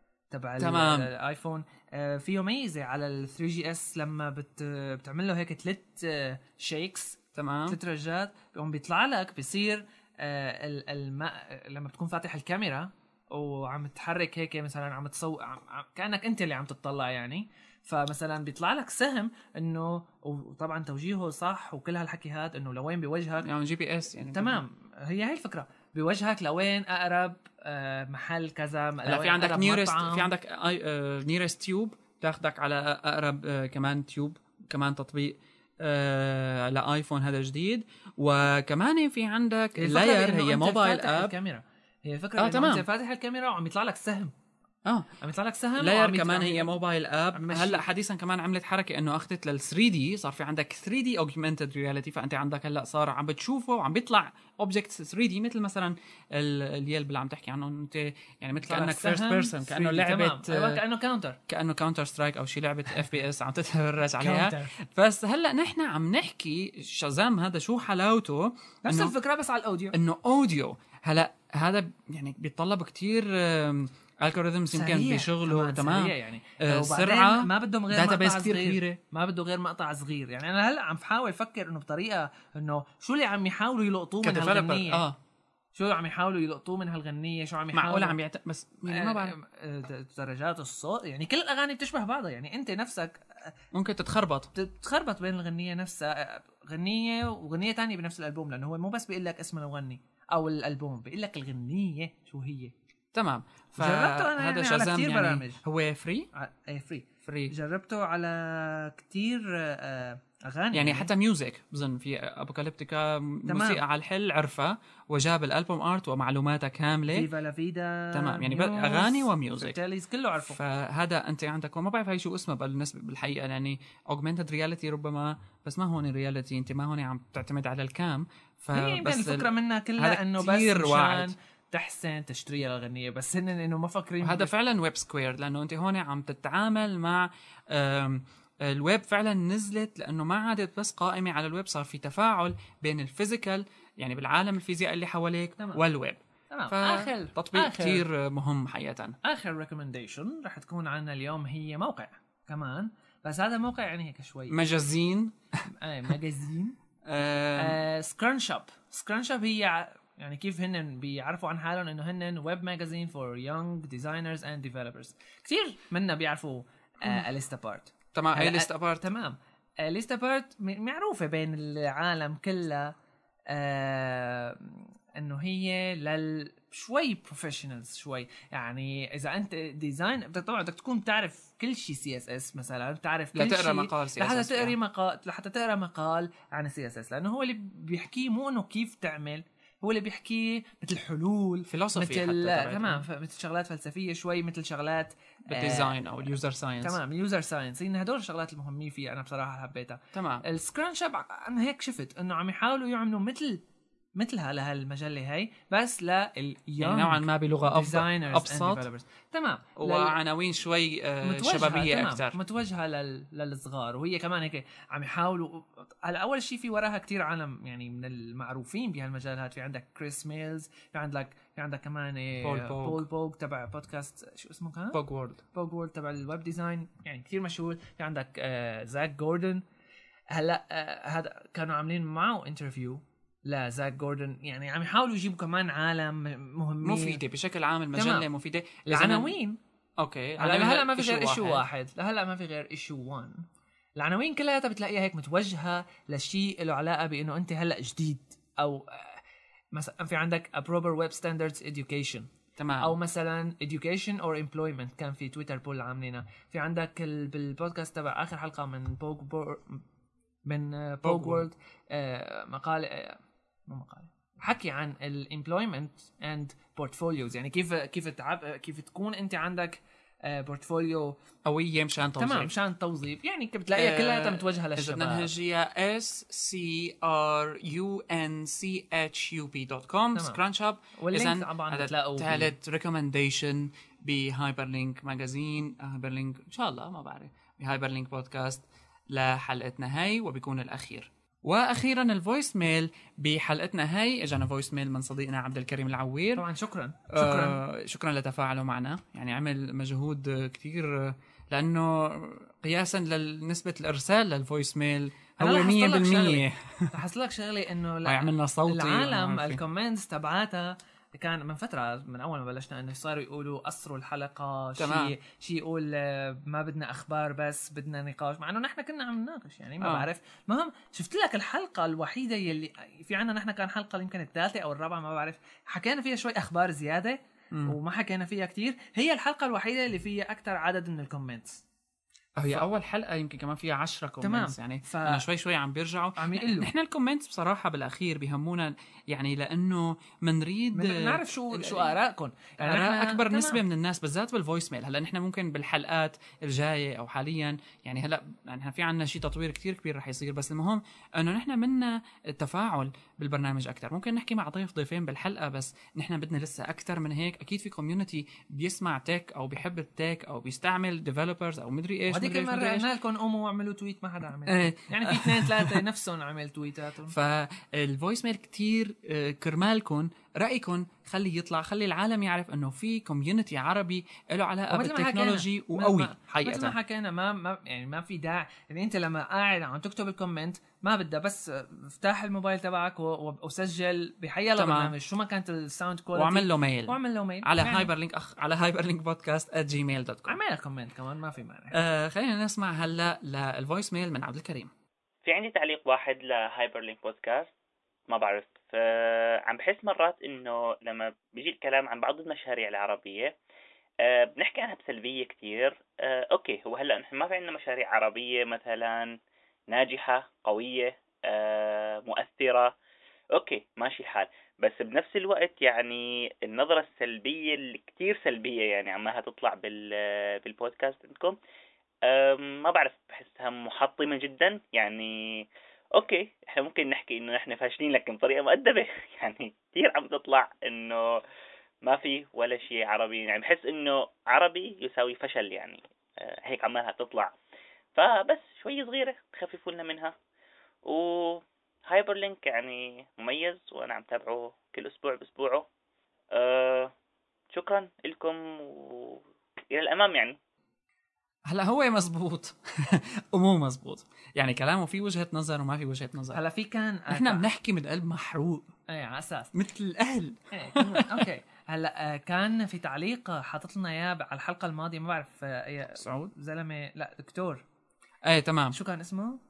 تبع ال- تمام. الايفون آه، فيه ميزه على ال 3 جي اس لما بت بتعمل له هيك ثلاث شيكس تمام ثلاث رجات بيقوم بيطلع لك بيصير آه، ال- الماء لما بتكون فاتح الكاميرا وعم تحرك هيك مثلا عم تصو عم... عم... كانك انت اللي عم تطلع يعني فمثلا بيطلع لك سهم انه وطبعا توجيهه صح وكل هالحكي هاد انه لوين بيوجهك يعني جي بي اس يعني تمام هي هي الفكره بوجهك لوين اقرب آه، محل كذا هلا في لوين عندك أقرب نيرست مطعم. في عندك آه، نيرست تيوب بتاخدك على اقرب آه، كمان تيوب كمان تطبيق آه لايفون هذا جديد وكمان في عندك الفكرة لاير بإنه هي أنت موبايل فاتح اب الكاميرا هي الفكره آه، آه تمام. تمام انت فاتح الكاميرا وعم يطلع لك سهم اه عم يطلع لك سهم لاير وعم يط- كمان عم- هي موبايل اب عم يمشي. هلا حديثا كمان عملت حركه انه اخذت لل 3 دي صار في عندك 3 دي اوجمانتد رياليتي فانت عندك هلا صار عم بتشوفه وعم بيطلع اوبجكتس 3 دي مثل مثلا ال- اليلب اللي عم تحكي عنه انت يعني مثل يطلع لك كانك فيرست سهم بيرسون 3D كانه لعبه تمام. آه، أيوة، كانه كاونتر كانه كاونتر سترايك او شي لعبه اف بي اس عم تتفرج عليها بس هلا نحن عم نحكي شازام هذا شو حلاوته نفس إنه- الفكره بس على الاوديو انه اوديو هلا هذا يعني بيتطلب كتير الجوريثمز يمكن سريع. بشغله سريع تمام يعني آه، وبعدين سرعة، ما بدهم غير داتا مقطع بيس كثير صغير. كبيره ما بده غير مقطع صغير يعني انا هلا عم بحاول افكر انه بطريقه انه شو اللي عم يحاولوا يلقطوه من كديفلوبر هالغنيه اه شو عم يحاولوا يلقطوه من هالغنيه شو عم يحاولوا معقول عم يعت... بس يعني ما بعرف آه، آه، درجات الصوت يعني كل الاغاني بتشبه بعضها يعني انت نفسك ممكن تتخربط بتتخربط بين الغنيه نفسها آه، غنيه وغنيه تانية بنفس الالبوم لانه هو مو بس بيقول لك اسم المغني او الالبوم بيقول لك الغنيه شو هي تمام جربته أنا فهذا يعني على شازام كتير يعني برامج. هو فري ايه فري فري جربته على كتير آه، اغاني يعني حتى ميوزك بظن في ابوكاليبتيكا موسيقى على الحل عرفها وجاب الالبوم ارت ومعلوماتها كامله فيفا لا فيدا تمام، يعني آه، بقى أغاني وميوزك. فيرتاليز كله عرفه فهذا انت عندك وما بعرف هي شو اسمها بالنسبه بالحقيقه يعني اوجمانتد رياليتي ربما بس ما هون رياليتي انت ما هون عم تعتمد على الكام هي يمكن فبس الفكره ال- منها هذا كلها انه بس كتير واعد. مشان تحسن تشتريها الغنيه بس هن انه ما فاكرين هذا هذا فعلا ويب سكوير لانه انت هون عم تتعامل مع أم، الويب فعلا نزلت لانه ما عادت بس قائمه على الويب صار في تفاعل بين الفيزيكال يعني بالعالم الفيزياء اللي حواليك تمام. والويب تمام اخر فتطبيق آخر. كثير مهم حقيقه اخر ريكومنديشن رح تكون عنا اليوم هي موقع كمان بس هذا موقع يعني هيك شوي مجازين آه، ماجازين أم، آه، سكران شوب سكران شوب هي ع- يعني كيف هن بيعرفوا عن حالهم انه هن ويب ماجازين فور يونج ديزاينرز اند ديفلوبرز كثير منا بيعرفوا آه، اليستا بارت تمام هلا- اي ليست ابارت تمام آه، ليستا بارت م- معروفه بين العالم كلها آه، انه هي لل شوي بروفيشنالز شوي يعني اذا انت ديزاين بدك طبعا بدك تكون تعرف كل شيء سي اس اس مثلا بتعرف كل لتقرا شي- مقال CSS لحتى فيها. تقري مقال لحتى تقرا مقال عن السي اس اس لانه هو اللي بيحكيه مو انه كيف تعمل هو اللي بيحكيه مثل حلول فيلوسفي مثل حتى تبعت- تمام ف- مثل شغلات فلسفيه شوي مثل شغلات آه، بالديزاين او اليوزر ساينس تمام يوزر ساينس هن هدول الشغلات المهمين فيه انا بصراحه حبيتها تمام السكران شاب انا هيك شفت انه عم يحاولوا يعملوا مثل مثلها لهالمجله هي بس لل يعني نوعا ما بلغه افضل ديزاينرز ابسط تمام لل- وعناوين شوي آه، متوجهة، شبابيه تمام، اكثر متوجهه لل... للصغار وهي كمان هيك عم يحاولوا على اول شيء في وراها كتير عالم يعني من المعروفين بهالمجال هاد في عندك كريس ميلز في عندك في عندك كمان إيه، بول بوغ. بول بوغ تبع بودكاست شو اسمه كان؟ بوج وورد بوج وورد تبع الويب ديزاين يعني كثير مشهور في عندك آه زاك جوردن هلا آه هذا كانوا عاملين معه انترفيو لزاك جوردن يعني عم يحاولوا يجيبوا كمان عالم مهمين مفيده بشكل عام المجله تمام. مفيده لزمن- العناوين اوكي هلا لهلا ما في issue غير ايشو واحد لهلا ما في غير ايشو 1 العناوين كلها بتلاقيها هيك متوجهه لشيء له علاقه بانه انت هلا جديد او آه، مثلا في عندك a proper web standards education تمام او مثلا education or employment كان في تويتر بول عاملينها في عندك ال... بالبودكاست تبع اخر حلقه من بوك بور من آه، بوك بوك وورلد آه، مقال آه، مو مقال حكي عن الامبلويمنت اند بورتفوليوز يعني كيف كيف تعب كيف تكون انت عندك بورتفوليو قويه مشان توصيل تمام مشان توظيف يعني آه، بتلاقيها كلها متوجهه اذا للشباب بدنا نهجيها s c r u n c h u p دوت كوم سكران شوب واللينك طبعاً بتلاقوه بال- ثالث ريكومنديشن بهايبر لينك ماجازين هايبر لينك ان شاء الله ما بعرف بهايبر لينك بودكاست لحلقتنا هاي وبيكون الاخير واخيرا الفويس ميل بحلقتنا هاي اجانا فويس ميل من صديقنا عبد الكريم العوير طبعا شكرا شكرا شكرا شكرا لتفاعله معنا يعني عمل مجهود كثير لانه قياسا لنسبه الارسال للفويس ميل أنا هو 100% لاحظت لك شغلة. ما رح أصل لك شغله انه لا- عملنا صوتي العالم وما في. الكومنتس تبعاتها كان من فترة من أول ما بلشنا إنه صاروا يقولوا قصروا الحلقة تمام. شيء شيء يقول آه، ما بدنا أخبار بس بدنا نقاش مع إنه نحن كنا عم نناقش يعني ما آه. آه. بعرف المهم شفت لك الحلقة الوحيدة يلي في عنا نحن كان حلقة يمكن الثالثة أو الرابعة ما بعرف حكينا فيها شوي أخبار زيادة مم. وما حكينا فيها كتير هي الحلقة الوحيدة اللي فيها أكثر عدد من الكومنتس هي اول حلقه يمكن كمان فيها 10 كومنتس يعني ف- انا شوي شوي عم بيرجعوا عم يقلوا. نحن الكومنتس بصراحه بالاخير بهمونا يعني لانه منريد من- نعرف شو ال- شو آرائكم يعني نحن- اكبر تمام. نسبه من الناس بالذات بالفويس ميل هلا نحن ممكن بالحلقات الجايه او حاليا يعني هلا نحن في عنا شيء تطوير كتير كبير رح يصير بس المهم انه نحن منا التفاعل بالبرنامج اكثر ممكن نحكي مع ضيف ضيفين بالحلقه بس نحن بدنا لسه اكثر من هيك اكيد في كوميونتي بيسمع تك او بيحب التك او بيستعمل ديفلوبرز او مدري ايش وهذيك مدري إيش، مدري المره إيش. قلنا لكم قوموا واعملوا تويت ما حدا عمل إيه. يعني في اثنين ثلاثه نفسهم عمل تويتاتهم فالفويس ميل كتير آه، كرمالكن رايكم خلي يطلع خلي العالم يعرف انه في كوميونتي عربي له علاقه ومثل ما حكينا، بالتكنولوجي ما- وقوي ما- مثل ما حقيقه حكينا ما ما يعني ما في داعي يعني انت لما قاعد عم تكتب الكومنت ما بدها بس افتح الموبايل تبعك و- و- وسجل بحيلا تمام. برنامج شو ما كانت الساوند كواليتي واعمل له ميل واعمل له ميل على يعني هايبر لينك اخ على هايبر لينك بودكاست @جيميل دوت كوم اعمل لها كومنت كمان ما في أه. مانع آه، خلينا نسمع هلا للفويس ميل من عبد الكريم في عندي تعليق واحد لهايبر لينك بودكاست ما بعرف آه، عم بحس مرات انه لما بيجي الكلام عن بعض المشاريع العربية آه، بنحكي عنها بسلبية كتير آه، اوكي هو هلا نحن ما في عندنا مشاريع عربية مثلا ناجحة قوية آه، مؤثرة اوكي ماشي الحال بس بنفس الوقت يعني النظرة السلبية اللي كتير سلبية يعني عمالها تطلع بال آه، بالبودكاست عندكم أم، ما بعرف بحسها محطمة جدا يعني اوكي احنا ممكن نحكي انه احنا فاشلين لكن بطريقة مؤدبة يعني كثير عم تطلع انه ما في ولا شيء عربي يعني بحس انه عربي يساوي فشل يعني أه، هيك عمالها تطلع فبس شوي صغيرة تخففوا لنا منها و هايبر لينك يعني مميز وانا عم تابعه كل اسبوع باسبوعه أه شكرا لكم والى الامام يعني هلا هو مزبوط ومو مزبوط يعني كلامه في وجهه نظر وما في وجهه نظر هلا في كان نحن بنحكي من قلب محروق ايه على اساس مثل الاهل إيه، كنا- اوكي هلا آه، كان في تعليق حاطط لنا اياه على الحلقه الماضيه ما بعرف آه، أي سعود زلمه لا دكتور ايه تمام شو كان اسمه؟